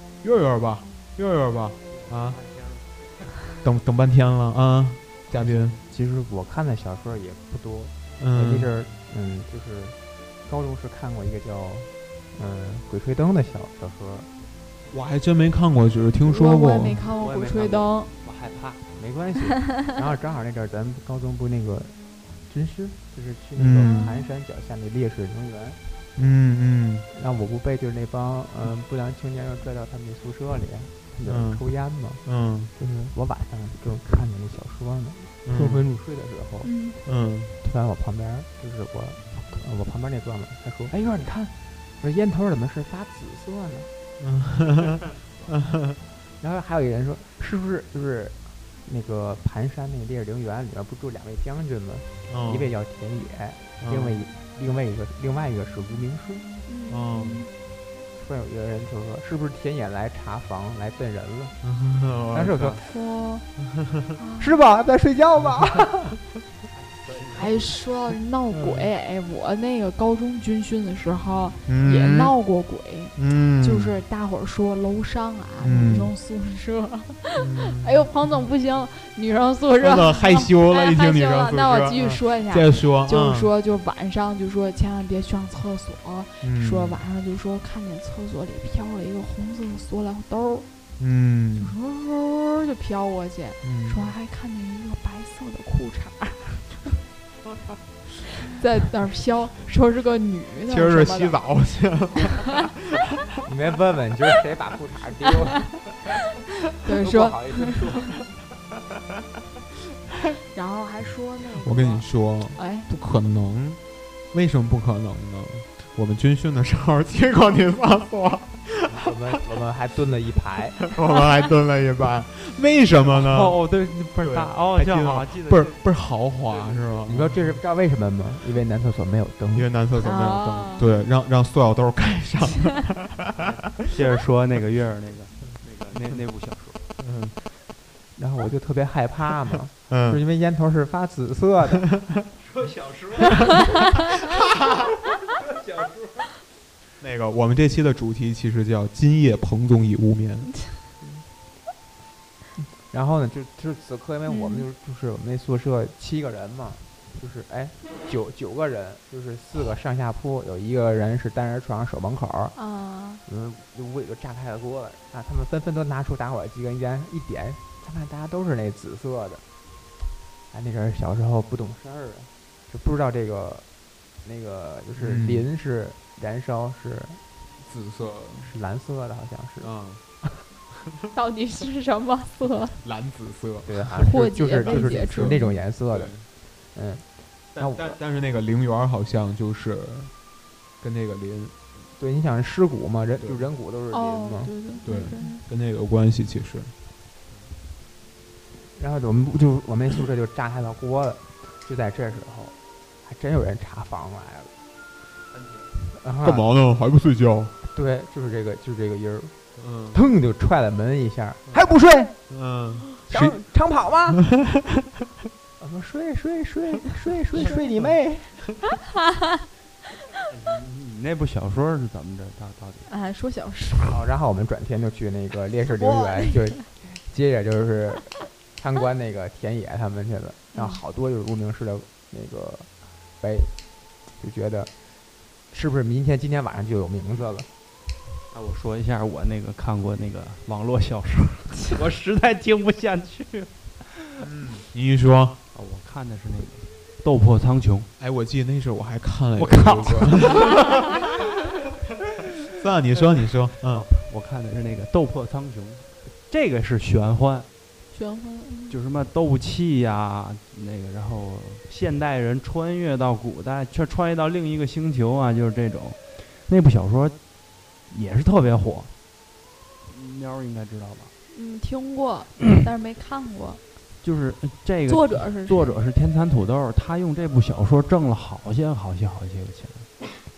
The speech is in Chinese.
月月吧，月月吧，啊，等等半天了啊，嘉宾，其实我看的小说也不多，我嗯记，着，嗯，就是呃高中时看过一个叫嗯《鬼吹灯》的小小说，我还真没看过，只是听我说我过也。没看过我也《鬼没吹看灯》过我害怕，没关 系。然后正好那阵儿咱们高中不那个军师，就是去那嗯个寒山脚下那烈士陵园，嗯然后我不被就是那帮嗯、呃不良青年又拽到他们那宿舍里，有嗯人抽烟嘛，嗯就是我晚上正看着那小说呢，嗯，昏昏入睡的时候，嗯，嗯突然我旁边儿就是我，呃我旁边那哥们儿，他说：“哎，月儿，你看，我这烟头怎么是发紫色呢？” 然后还有一个人说：“是不是就是那个盘山那个烈士陵园里面不住两位将军吗？嗯，一位叫田野，嗯另外一另外一个另外一个是无名氏。哦突然有一个人就说：‘是不是田野来查房来奔人了？’嗯当时我 说：‘说，是吧？在睡觉吧。 哎，说到闹鬼，哎，我那个高中军训的时候嗯也闹过鬼，嗯，就是大伙儿说楼上啊，嗯女生宿舍， 嗯哎呦，彭总不行，女生宿 真舍，的害羞了，哎一害听羞你了这，那我继续说一下。再嗯说，啊就是说，就晚上就说千万别去上厕所，嗯说晚上就说看见厕所里飘了一个红色的塑料兜儿，嗯就嗖就飘过去，嗯，说啊还看见一个白色的裤衩儿， 在那儿飘，说是个女的，其实是洗，澡去了，你没问问，就是谁把裤衩丢了？对，都不说，好意思说。然后还说那个，我跟你，说，哎，不可能，为什么不可能呢？我们军训的时候经过女厕所，我们我们还蹲了一排。”我们还蹲了一班，为什么呢？哦哦，对，不是啊对大哦，还这样记得啊，记得倍儿记得倍儿豪华是吗？你知道这是知道为什么吗？因为男厕所没有灯因。为男厕所没有灯，啊对，让让塑料兜儿盖上。接着说那个月儿那个那个那那部小说，嗯然后我就特别害怕 嘛，就是嗯，因为烟头是发紫色的。说小说，那个我们这期的主题其实叫“今夜彭总已无眠 然后呢，就就是此刻，因为我们就是就是我们那宿舍七个人嘛，就是哎九九个人，就是四个上下铺，有一个人是单人床守门口儿，啊，嗯，屋里就炸开了锅了。啊，他们纷纷都拿出打火机跟烟一点，他们大家都是那紫色的。啊，那阵儿小时候不懂事儿啊，就不知道这个那个就是嗯磷是燃烧是”，紫色，是蓝色的，好像是。嗯，到底是什么色？蓝紫色。对啊，破是就解是未就是解是之那种颜色对的，，嗯，那但我但但是那个陵园儿好像就是跟那个林对，你想尸骨嘛，人对就人骨都是磷哦，嘛，对对对跟那个有关系，其实。然后我们不就我们宿舍就炸开了锅了，就在这时候，还真有人查房来了，然后啊干嘛呢？还不睡觉？对，就是这个就是这个音儿，嗯腾就踹了门一下，还不睡，嗯，想谁长跑吗？ 我说睡睡睡睡睡睡你妹！你你那部小说是怎么着？到到底？对，哎，说小说，好，然后我们转天就去那个烈士陵哇 园，就接着就是参观那个田野他们去了，然后好多就是无名氏的那个碑，就觉得是不是明天今天晚上就有名字了？那啊我说一下我那个看过那个网络小说， 我实在听不下去了。你一说，啊我看的是那个《斗破苍穹》，哎，我记得那时候我还看了一个。我靠 算了，你说，你说，嗯我看的是那个《斗破苍穹》，这个是玄幻，玄幻，嗯就什么斗气呀、那个，然后现代人穿越到古代，却穿越到另一个星球啊，就是这种。那部小说也是特别火，喵儿应该知道吧？嗯，听过，但是没看过。就是呃这个作者是谁作者是天蚕土豆，他用这部小说挣了好些好些好些个钱。